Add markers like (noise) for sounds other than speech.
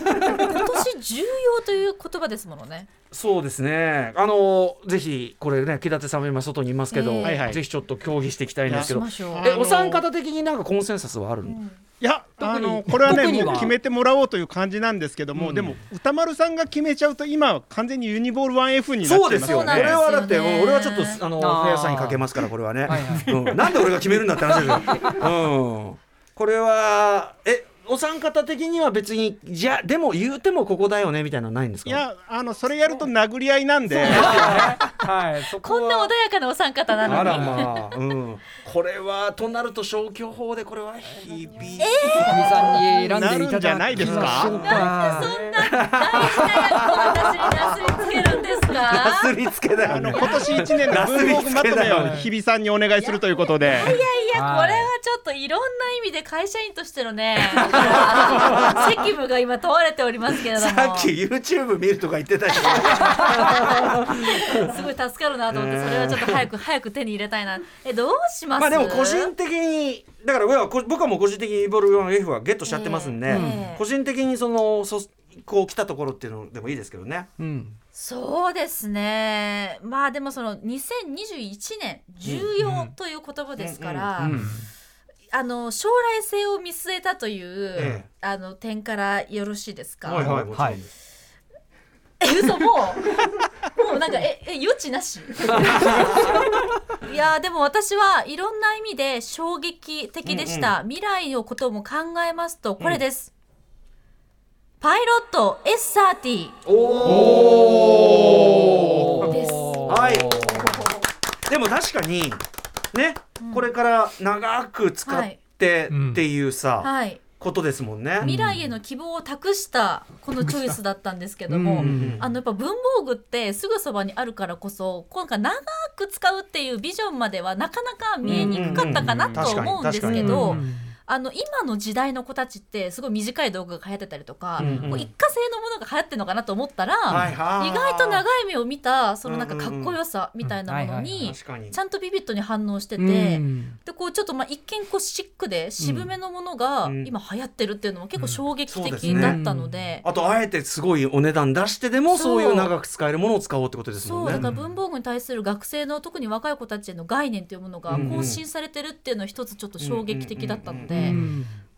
重要という言葉ですものねそうですねあのーぜひこれね木立さんも今外にいますけど、ええはいはいぜひちょっと協議していきたいんですけしどましょうえお三方的になんかコンセンサスはある (laughs) の、いや特にあのこれはね特にはもう決めてもらおうという感じなんですけども、でも歌丸さんが決めちゃうと今は完全にユニボール 1F になっ (laughs) そうちゃでいますすよよこね。れはだってそうなんですよね俺はちょっとあのフあーェアさんにかけますからこれはね、はいはいうん、なんで俺が決めるんだって話ですよ、うん、これはえお三方的には別にじゃでも言うてもここだよねみたいなのないんですかいやあのそれやると殴り合いなんではい、そこんな穏やかなお三方なのあにらまあ、うん、これはとなると消去法でこれは響く、久美さんに選んでいただきましょうなるんじゃないですかか私になすりつけるんですかすりつけだあよのね今年1年の文房具まとめなすりつけだよを日比さんにお願いするということでいや、はいこれはちょっといろんな意味で会社員としての (laughs) ね責務が今問われておりますけれどもさっき (laughs) YouTube 見るとか言ってたけどすごい助かるなと思ってそれはちょっと早く早く手に入れたいなえどうしますまあでも個人的にだから俺はこ僕はもう個人的にイボルワン F はゲットしちゃってますんで、ええ個人的にそのそこう来たところっていうのでもいいですけどね。うん、そうですねまあでもその2021年重要という言葉ですから、あの将来性を見据えたという、ええあの点からよろしいですか、はいはいえ嘘もうもうなんかえ (laughs) え余地なしいやーでも私はいろんな意味で衝撃的でした、未来のことも考えますとこれです、パイロット S30 ですはい。でも確かにね、これから長く使ってっていうさ、はいことですもんね。未来への希望を託したこのチョイスだったんですけども、あのやっぱ文房具ってすぐそばにあるからこそ今回長く使うっていうビジョンまではなかなか見えにくかったかなと思うんですけどあの今の時代の子たちってすごい短い道具が流行ってたりとか、うんこう一過性のものが流行ってるのかなと思ったら、はいはい意外と長い目を見たそのなんかかっこよさみたいなものうんうんに確かにち。ゃんとビビットに反応してて。うんでこうちょっとまあ一見こうシックで渋めのものがうん今流行ってるっていうのも結構衝撃うんそうです的ねだったので。あとあえてすごいお値段出してでもそういう長く使えるものを使おうってことですそもうんだかね。ら文房具に対する学生の特に若い子たちへの概念というものがうんうん更新されてるっていうのは一つちょっと衝撃的だったのうんうんうでん